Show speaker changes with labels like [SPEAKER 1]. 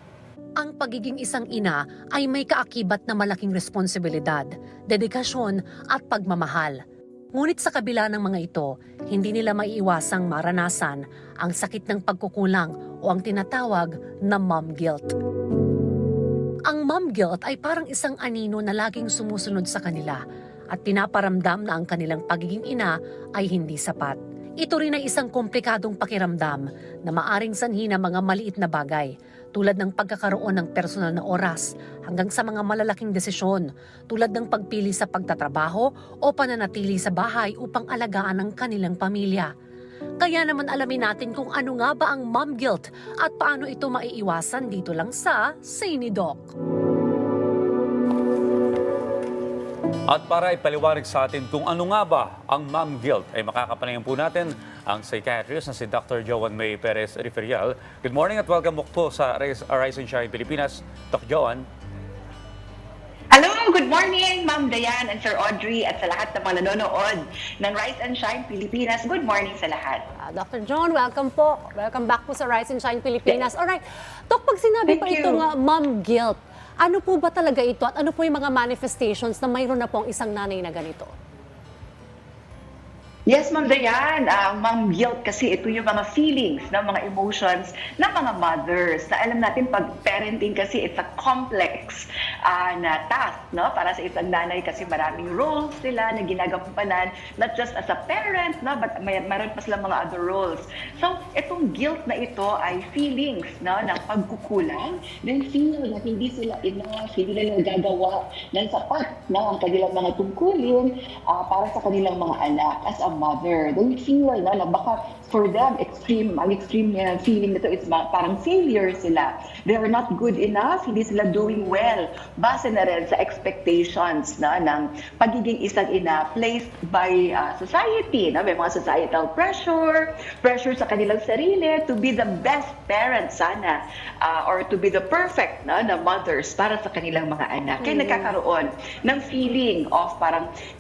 [SPEAKER 1] Ang pagiging isang ina ay may kaakibat na malaking responsibilidad, dedikasyon at pagmamahal. Ngunit sa kabila ng mga ito, hindi nila maiiwasang maranasan ang sakit ng pagkukulang o ang tinatawag na mom guilt. Ang mom guilt ay parang isang anino na laging sumusunod sa kanila at pinaparamdam na ang kanilang pagiging ina ay hindi sapat. Ito rin ay isang komplikadong pakiramdam na maaring sanhi ng mga maliit na bagay tulad ng pagkakaroon ng personal na oras hanggang sa mga malalaking desisyon tulad ng pagpili sa pagtatrabaho o pananatili sa bahay upang alagaan ang kanilang pamilya. Kaya naman alamin natin kung ano nga ba ang mom guilt at paano ito maiiwasan dito lang sa ni Doc.
[SPEAKER 2] At para ipaliwanag sa atin kung ano nga ba ang mom guilt, ay makakapanayan po natin ang psychiatrist na si Dr. Joan May Perez Riferial. Good morning at welcome po sa Rise, and Shine Pilipinas. Doc Joan.
[SPEAKER 3] Hello, good morning, Ma'am Dayan and Sir Audrey at sa lahat ng mga nanonood ng Rise and Shine Pilipinas. Good morning sa lahat.
[SPEAKER 1] Ah, Dr. John, welcome po. Welcome back po sa Rise and Shine Pilipinas. Alright, Dok, pag sinabi
[SPEAKER 3] Thank
[SPEAKER 1] pa
[SPEAKER 3] you.
[SPEAKER 1] ito nga, mom guilt, ano po ba talaga ito at ano po yung mga manifestations na mayroon na pong isang nanay na ganito?
[SPEAKER 3] Yes, Ma'am Dayan. Ang Ma'am guilt kasi ito yung mga feelings, ng mga emotions ng mga mothers. Na alam natin, pag parenting kasi, it's a complex ah, na task. No? Para sa isang nanay kasi maraming roles sila na ginagampanan, not just as a parent, no? but may, meron pa silang mga other roles. So, itong guilt na ito ay feelings no? ng pagkukulang. Then feel na hindi sila enough, hindi nila nagagawa ng sapat no? ang kanilang mga tungkulin ah, para sa kanilang mga anak as a mother. They feel no, na baka for them, extreme, ang extreme uh, feeling nito is parang failure sila. They are not good enough, hindi sila doing well. Base na rin sa expectations no, ng pagiging isang ina placed by uh, society. No? May mga societal pressure, pressure sa kanilang sarili to be the best parent sana uh, or to be the perfect no, na mothers para sa kanilang mga anak. Kaya nagkakaroon ng feeling of parang